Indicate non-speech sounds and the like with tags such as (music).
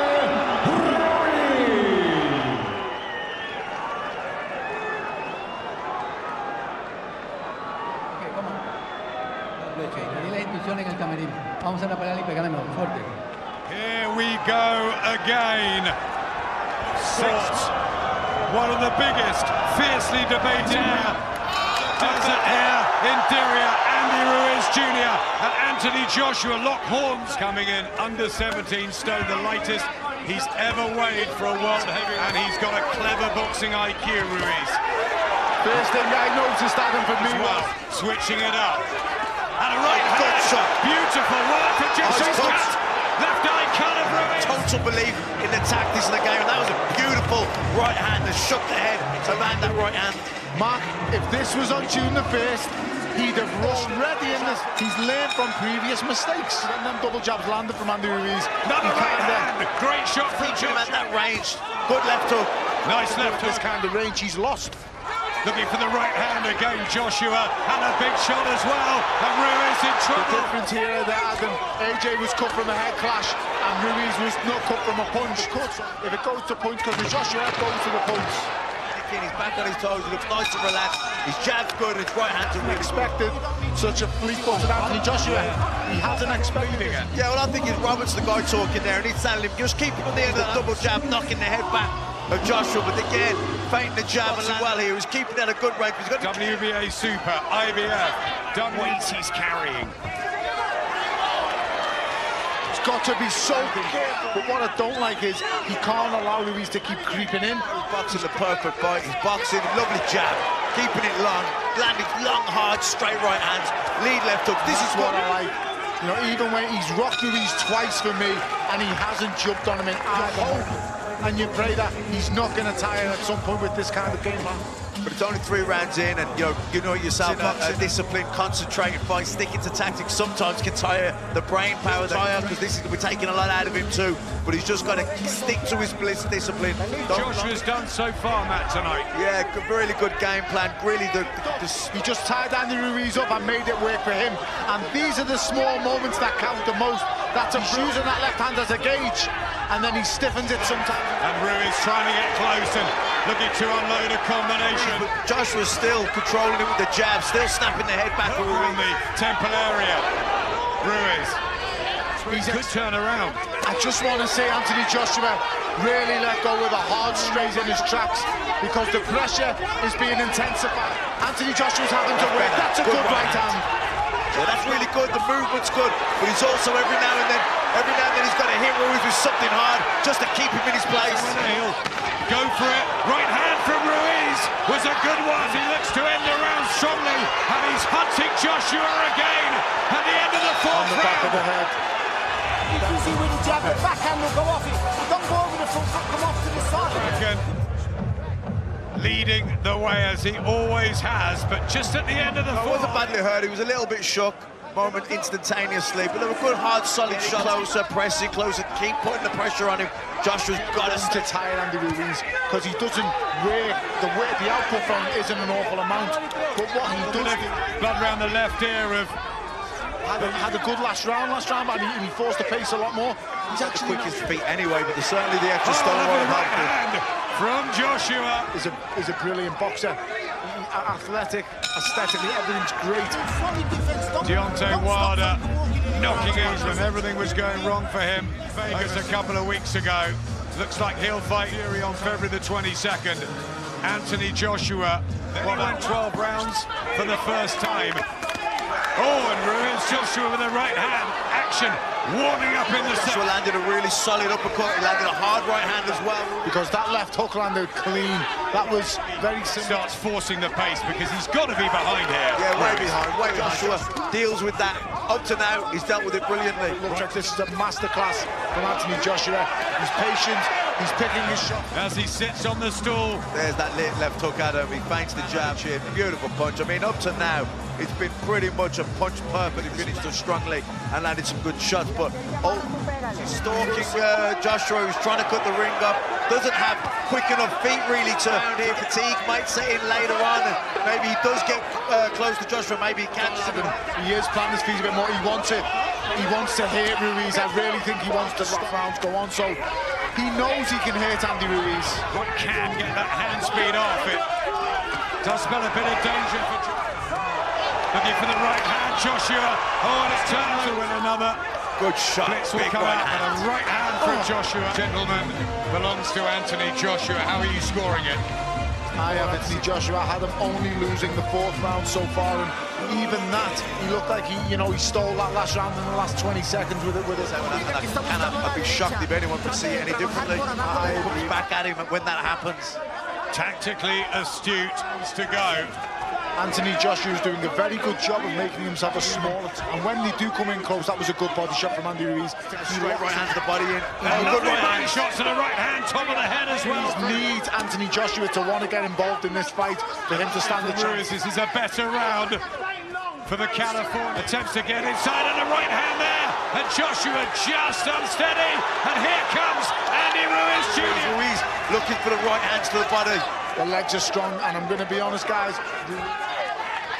Ok, ¿cómo? Ok, di la instrucción en el camerino. Vamos a la pelea y pegaremos fuerte. Here we go again. Sixth, one of the biggest, fiercely debated. Desert Air in Diriyah, Andy Ruiz Jr. and Anthony Joshua lock horns coming in under 17 stone, the lightest he's ever weighed for a world heavy, and he's got a clever boxing IQ, Ruiz. First thing I noticed, Adam, for me well, switching it up. And a right Good hand. shot. Beautiful work for Joshua. Touch. Left eye cut of Ruiz. total belief in the tactics of the game, and that was a beautiful right hand that shook the head to land that right hand. Mark, if this was on June the 1st, he'd have rushed ready in this. He's learned from previous mistakes. And them double jabs landed from Andy Ruiz. Another He right kinda- hand. Great shot from Featuring him at that range. Good left hook. Nice left This hook. kind of range he's lost. Looking for the right hand again, Joshua. And a big shot as well. And Ruiz in The trouble. difference here that Adam, AJ was cut from a head clash and Ruiz was not cut from a punch. If it goes to points, because Joshua goes to the punch. He's back on his toes. He looks nice and relaxed. His jab's good. His right hand's really good. Expected such a fleet foot of Anthony Joshua. He hasn't expected it. Yeah, well, I think it's Robles, the guy talking there, and he's telling him just keep him on the end of the double jab, knocking the head back of Joshua. But again, feinting the jab as well here. He's keeping at a good rate. He's got to WBA Super, IBF. Done weights he's carrying. He's got to be so careful. But what I don't like is he can't allow Ruiz to keep creeping in. He's boxing the perfect fight. He's boxing, lovely jab, keeping it long, landing long, hard, straight right hands, lead left hook. This is That's what I like. You know, even when he's rocked Ruiz twice for me and he hasn't jumped on him in either moment. And you pray that he's not going to tire at some point with this kind of game plan. But it's only three rounds in, and you know, you know yourself, a, a disciplined, concentrated fight, sticking to tactics sometimes can tire the brain power, tire, because this is we're taking a lot out of him too. But he's just got to stick to his bliss discipline. Don't- Joshua's done so far, Matt, tonight. Yeah, good, really good game plan. Really, the, the, He just tied Andy Ruiz up and made it work for him. And these are the small moments that count the most. That's him using that left hand as a gauge, and then he stiffens it sometimes. And Ruiz trying to get close and looking to unload a combination. but Joshua's still controlling it with the jab, still snapping the head back. Over on the temple area. Ruiz. He's Could turn around. I just want to say Anthony Joshua really let go with a hard straight in his tracks because the pressure is being intensified. Anthony Joshua's having to work. That's a Good good right right hand. Yeah, that's really good. The movement's good, but he's also every now and then, every now and then he's got to hit Ruiz with something hard just to keep him in his place. He'll go for it. Right hand from Ruiz was a good one. He looks to end the round strongly, and he's hunting Joshua again at the end of the On fourth the back of round. the head. Easy with the jab, the backhand will go off it. Don't go over the front foot, come off to the side. Again, leading the way as he always has, but just at the end of the fourth. wasn't badly hurt. He was a little bit shook. Moment instantaneously, but they were good, hard, solid shots. Closer, pressing closer, keep putting the pressure on him. Joshua's got us to tire Andy Ruiz because he doesn't work the way the output from isn't an awful amount. But what he does do, Blood around the left ear of had a, had a good last round last round, but he, he forced the pace a lot more. He's the actually quickest feet anyway, but certainly the extra oh, stone lovely right hand from Joshua. is a is a brilliant boxer. Athletic, aesthetically, everything's great. Solid defense, don't- Deontay Wilder knocking him. Everything was going wrong for him. Vegas a couple of weeks ago. Looks like he'll fight Fury on February the 22nd. Anthony Joshua. He 12 rounds for the first time. (laughs) Oh, and Ruiz Joshua with the right hand. Action warming up in the Joshua second. landed a really solid uppercut. He landed a hard right hand as well. Because that left hook landed clean. That was very simple. Starts forcing the pace because he's got to be behind here. Yeah, way behind, way behind. Joshua deals with that. Up to now, he's dealt with it brilliantly. Looks like this is a masterclass from Anthony Joshua. He's patient. He's picking his shot. As he sits on the stool. There's that left hook at him. He feints the jab, chin. Beautiful punch. I mean, up to now, it's been pretty much a punch perfect. He finished us strongly and landed some good shots. But oh, he's stalking uh, Joshua. He's trying to cut the ring up. doesn't have quick enough feet really to round here. Fatigue might set in later on, and maybe he does get uh, close to Joshua. Maybe he catches him. He is planting his feet a bit more. He wants it. He wants to hit Ruiz. I really think he wants to let rounds go on. So he knows he can hit Andy Ruiz. But can get that hand speed off. It does spell a bit of danger for. Looking for the right hand, Joshua. Oh, and it's turned to win another. Good shot. Blitz will Big come right out, hand. and a right hand from oh. Joshua. Gentlemen, belongs to Anthony Joshua. How are you scoring it? I have Anthony Joshua. I had him only losing the fourth round so far, and even that, he looked like he, you know, he stole that last round in the last 20 seconds with it. With it. And I- and I- I'd be shocked if anyone could see it any differently. I look back at him when that happens. Tactically astute to go. Anthony Joshua is doing a very good job of making himself a smaller. And when they do come in close, that was a good body shot from Andy Ruiz. Straight right hand to the body in. Oh, Oh, good right body hand. shot to the right hand, top of the head as well. needs Anthony Joshua to want to get involved in this fight for him to stand a Ruiz, chance. this is a better round for the California. Attempts to get inside and a right hand there. And Joshua just unsteady. And here comes Andy Ruiz Jr. Ruiz looking for the right hands to the body. The legs are strong, and I'm going to be honest, guys.